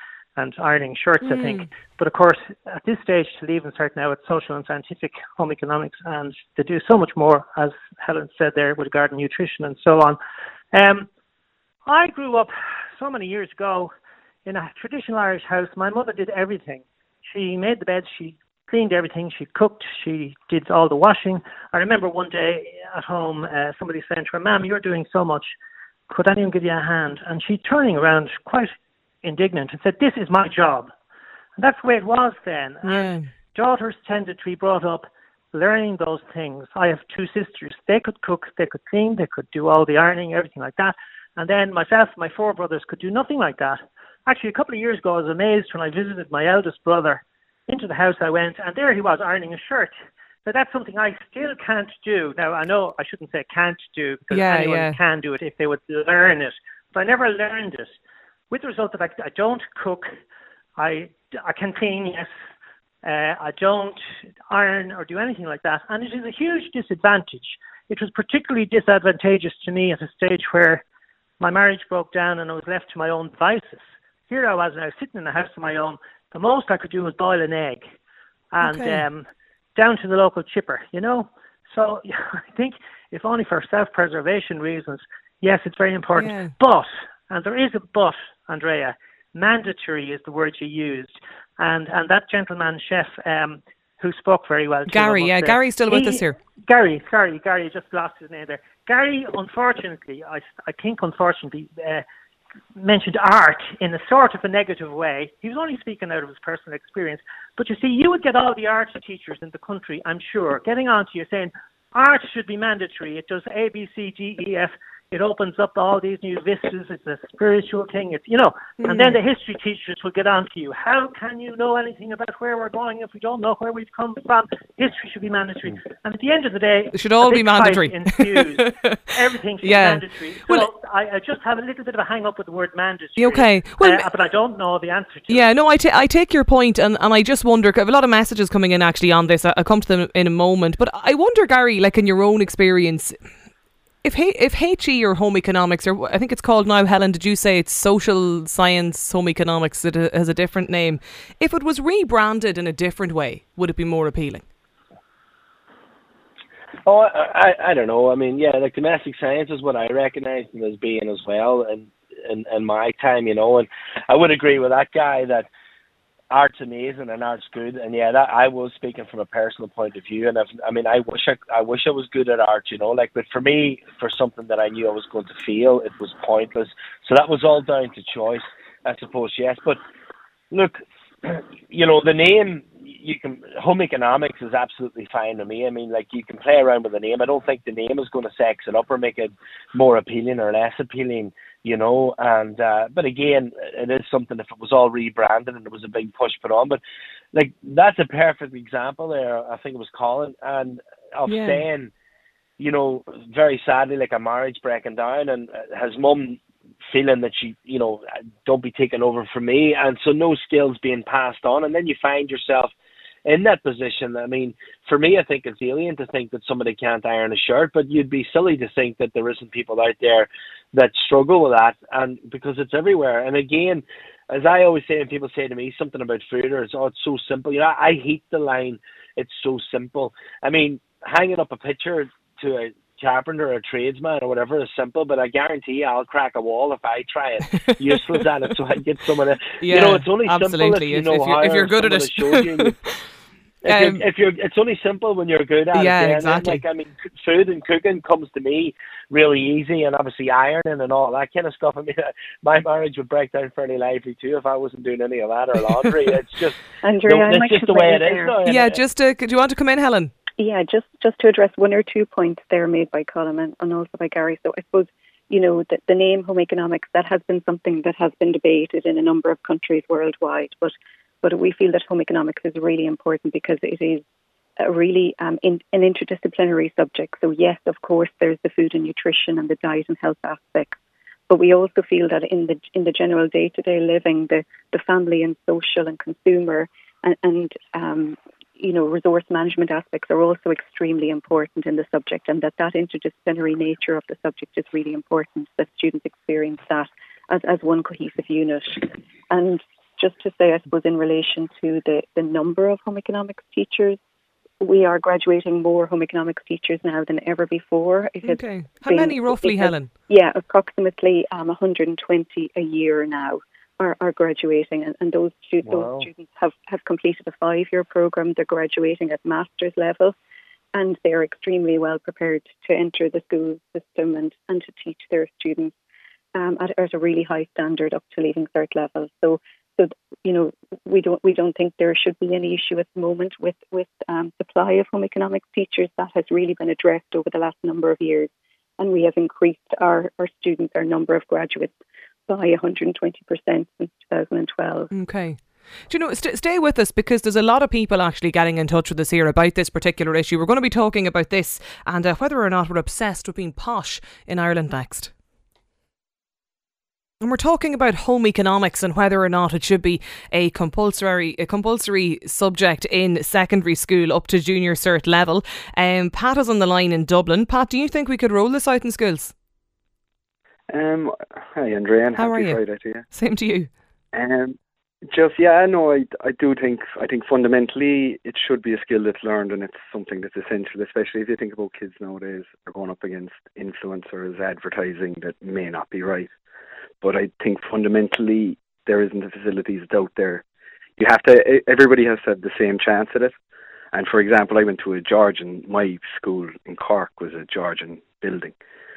and ironing shirts, mm. I think. Hmm. But of course, at this stage, to leave and start now, it's social and scientific home economics, and they do so much more, as Helen said there, with regard to nutrition and so on. Um, I grew up so many years ago in a traditional Irish house. My mother did everything. She made the beds, she cleaned everything, she cooked, she did all the washing. I remember one day at home, uh, somebody saying to her, Ma'am, you're doing so much. Could anyone give you a hand? And she turning around quite indignant and said, This is my job. And that's the way it was then. Yeah. And daughters tended to be brought up learning those things. I have two sisters. They could cook, they could clean, they could do all the ironing, everything like that. And then myself my four brothers could do nothing like that. Actually, a couple of years ago, I was amazed when I visited my eldest brother. Into the house I went, and there he was ironing a shirt. Now that's something I still can't do. Now I know I shouldn't say can't do because yeah, anyone yeah. can do it if they would learn it. But I never learned it. With the result that I, I don't cook, I I can clean, yes. Uh, I don't iron or do anything like that, and it is a huge disadvantage. It was particularly disadvantageous to me at a stage where my marriage broke down and I was left to my own devices. Here I was now sitting in the house of my own. The most I could do was boil an egg, and Okay. um, down to the local chipper, you know. So I think, if only for self-preservation reasons, yes, it's very important. Yeah. But, and there is a but, Andrea, mandatory is the word you used, and and that gentleman chef um, who spoke very well. Gary, yeah, say, Gary's still with us here. Gary, sorry, Gary, just lost his name there. Gary, unfortunately, I, I think unfortunately, uh, mentioned art in a sort of a negative way. He was only speaking out of his personal experience. But you see, you would get all the art teachers in the country, I'm sure, getting on to you saying, art should be mandatory. It does A, B, C, D, E, F. It opens up all these new vistas. It's a spiritual thing. It's you know, and then mm. the history teachers will get on to you. How can you know anything about where we're going if we don't know where we've come from? History should be mandatory. Mm. And at the end of the day, It should all be mandatory. ensues. Everything should Yeah. be mandatory. So Well- I, I just have a little bit of a hang up with the word mandatory. Okay. Well, uh, but I don't know the answer to Yeah, it. no, I ta- I take your point, and, and I just wonder. I have a lot of messages coming in actually on this. I- I'll come to them in a moment, but I wonder, Gary, like in your own experience, if H- if HE or home economics, or I think it's called now, Helen, did you say it's social science home economics? It has a different name. If it was rebranded in a different way, would it be more appealing? Oh, I, I, I don't know. I mean, yeah, like domestic science is what I recognise as being as well, and in, in my time, you know, and I would agree with that guy that art's amazing and art's good, and yeah, that I was speaking from a personal point of view, and I've, I mean, I wish I, I wish I was good at art, you know, like, but for me, for something that I knew I was going to feel, it was pointless. So that was all down to choice, I suppose. Yes, but look, you know, the name you can home economics is absolutely fine to me. I mean, like you can play around with the name. I don't think the name is going to sex it up or make it more appealing or less appealing, you know. And uh, but again, it is something if it was all rebranded and there was a big push put on. But like that's a perfect example there. I think it was Colin and of Yeah. saying, you know, very sadly, like a marriage breaking down, and uh, his mum feeling that she, you know, don't be taken over from me, and so no skills being passed on, and then you find yourself in that position. I mean, for me, I think it's alien to think that somebody can't iron a shirt, but you'd be silly to think that there isn't people out there that struggle with that, and because it's everywhere. And again, as I always say, and people say to me something about food, or it's oh, it's so simple. You know, I hate the line. It's so simple. I mean, hanging up a picture to a carpenter or a tradesman or whatever is simple, but I guarantee you I'll crack a wall if I try it. Useless at it, so I get someone. To, you know, it's only simple if you know if you're- how. if you're good at it. has you. If, Um, you're, if you're, it's only simple when you're good at Yeah, it. and exactly. Like I mean, food and cooking comes to me really easy, and obviously ironing and all that kind of stuff. I mean, my marriage would break down fairly lively too if I wasn't doing any of that or laundry. it's just, Andrea, no, I it's just the way it is there. now. and yeah, it- just uh, do you want to come in, Helen? Yeah, just just to address one or two points there made by Colin and, and also by Gary. So I suppose you know the, the name home economics that has been something that has been debated in a number of countries worldwide, but but we feel that home economics is really important because it is a really um, in, an interdisciplinary subject. So yes, of course, there's the food and nutrition and the diet and health aspects, but we also feel that in the in the general day to day living, the the family and social and consumer and, and um, you know resource management aspects are also extremely important in the subject, and that that interdisciplinary nature of the subject is really important. That students experience that as as one cohesive unit, and just to say, I suppose, in relation to the, the number of home economics teachers, we are graduating more home economics teachers now than ever before. It okay. How been, many roughly, Helen? Yeah, approximately um, 120 a year now are, are graduating, and, and those, wow. those students have, have completed a five year program. They're graduating at master's level, and they are extremely well prepared to enter the school system and, and to teach their students um, at, at, a really high standard up to leaving cert level. So so you know we don't we don't think there should be any issue at the moment with with um, supply of home economics teachers. That has really been addressed over the last number of years, and we have increased our our students, our number of graduates by 120 percent since 2012. Okay. Do you know, st- stay with us because there's a lot of people actually getting in touch with us here about this particular issue. We're going to be talking about this and uh, whether or not we're obsessed with being posh in Ireland next. And we're talking about home economics and whether or not it should be a compulsory a compulsory subject in secondary school up to junior cert level. Um, Pat is on the line in Dublin. Pat, do you think we could roll this out in schools? Um, hi Andrea, and How happy are you? Friday to you. Same to you. Um, just yeah, no, I I do think I think fundamentally it should be a skill that's learned and it's something that's essential, especially if you think about kids nowadays are going up against influencers advertising that may not be right but I think fundamentally there isn't the facilities out there. You have to. Everybody has to have the same chance at it. And for example, I went to a Georgian. My school in Cork was a Georgian building,